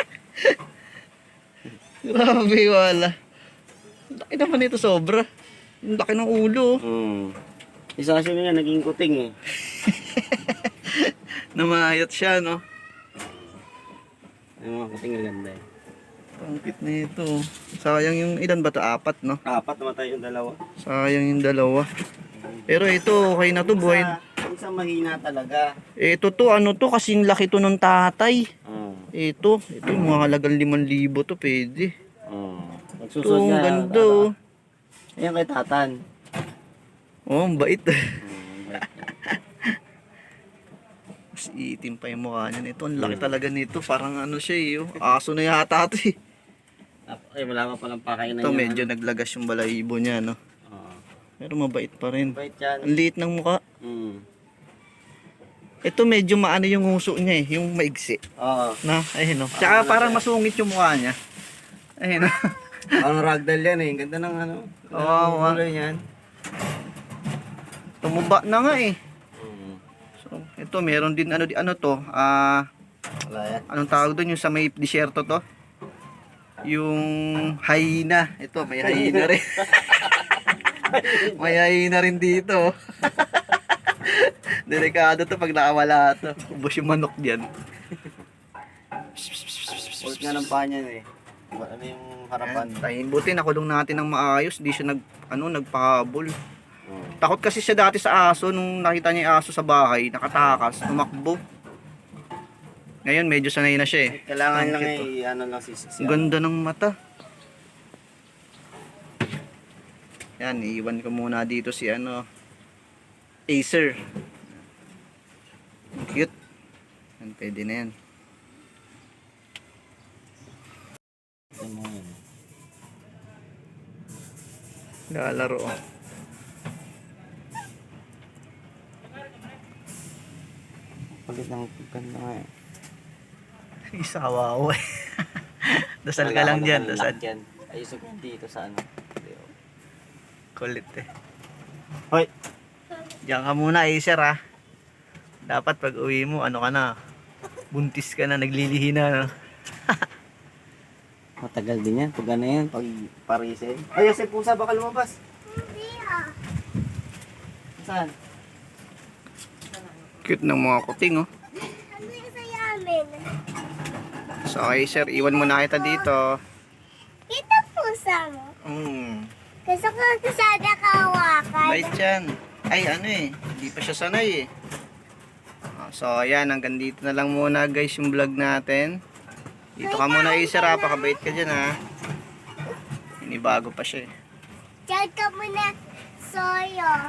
Grabe, wala. Ang laki naman ito sobra. Ang laki ng ulo. oh. Hmm. Si sashimi nga, naging kuting eh. Namayat siya, no? Ay, mga kuting na ganda eh. Ang cute na ito. Sayang yung ilan ba to Apat, no? Apat namatay yung dalawa. Sayang yung dalawa. Pero ito, okay na to, buhay. Isa, mahina talaga. Ito to, ano to, kasing laki to ng tatay. Oh. Ito, ito yung mga halagang 5,000 to, pwede. Oh. Ito, Nagsusunod ang nga. ganda, oh. Ayan kay Tatan. Oh, ang bait. Mas itim pa yung mukha niya nito. Ang laki talaga nito. Parang ano siya eh. oh. Aso na yata ito eh. Ay, wala pa palang pakainan Ito medyo naglagas yung balahibo niya, no? ano. Oo. Pero mabait pa rin. Bait yan. Ang liit ng mukha. Hmm. Ito medyo maano yung uso niya eh. Yung maigsi. Oo. Na, ayun no. Tsaka parang masungit yung mukha niya. Ayun no. Parang ragdoll yan eh. Ganda ng ano. Oo, oo. kulay niyan. Tumuba na nga eh. Ito meron din ano di ano to. Ah, yan. anong tawag doon yung sa may disyerto to? Yung hyena. Ito, may hyena rin. may hyena rin dito. Delikado to pag nakawala to. Ubos yung manok diyan. Ulit nga ng panya eh. Ano yung harapan? Tayin. Buti nakulong natin ng maayos. Di siya nag, ano, nagpahabol. Oo. Takot kasi siya dati sa aso. Nung nakita niya yung aso sa bahay, nakatakas, tumakbo. Ngayon, medyo sanay na siya eh. Kailangan Ang lang cute, eh, ano lang si, Ang ganda ng mata. Yan, iiwan ko muna dito si ano, Acer. Cute. Yan, pwede na yan. Lalaro. oh. Palit ng ganda nga eh. Isa kawawa eh. Dasal ka lang dyan, dasal. Yan. Ayusin ko dito sa ano. Kulit eh. Hoy! Diyan ka muna, Acer ah. Dapat pag uwi mo, ano ka na, buntis ka na, naglilihi na. No? Matagal din yan. Pag ano yan, pag parisin. Ay, si pusa baka lumabas. Hindi ah. Saan? Cute ng mga kuting oh. Ano yung sa yamin? So, Acer, iwan mo na kita dito. Ito pusa mo. Mm. Gusto ko kasada kawakan. Bait yan. Ay, ano eh. Hindi pa siya sanay eh. Ah, So, ayan. Hanggang dito na lang muna guys yung vlog natin. Dito ka muna, Acer ha. Pakabait ka dyan ha. Inibago pa siya eh. Diyan ka muna soyo.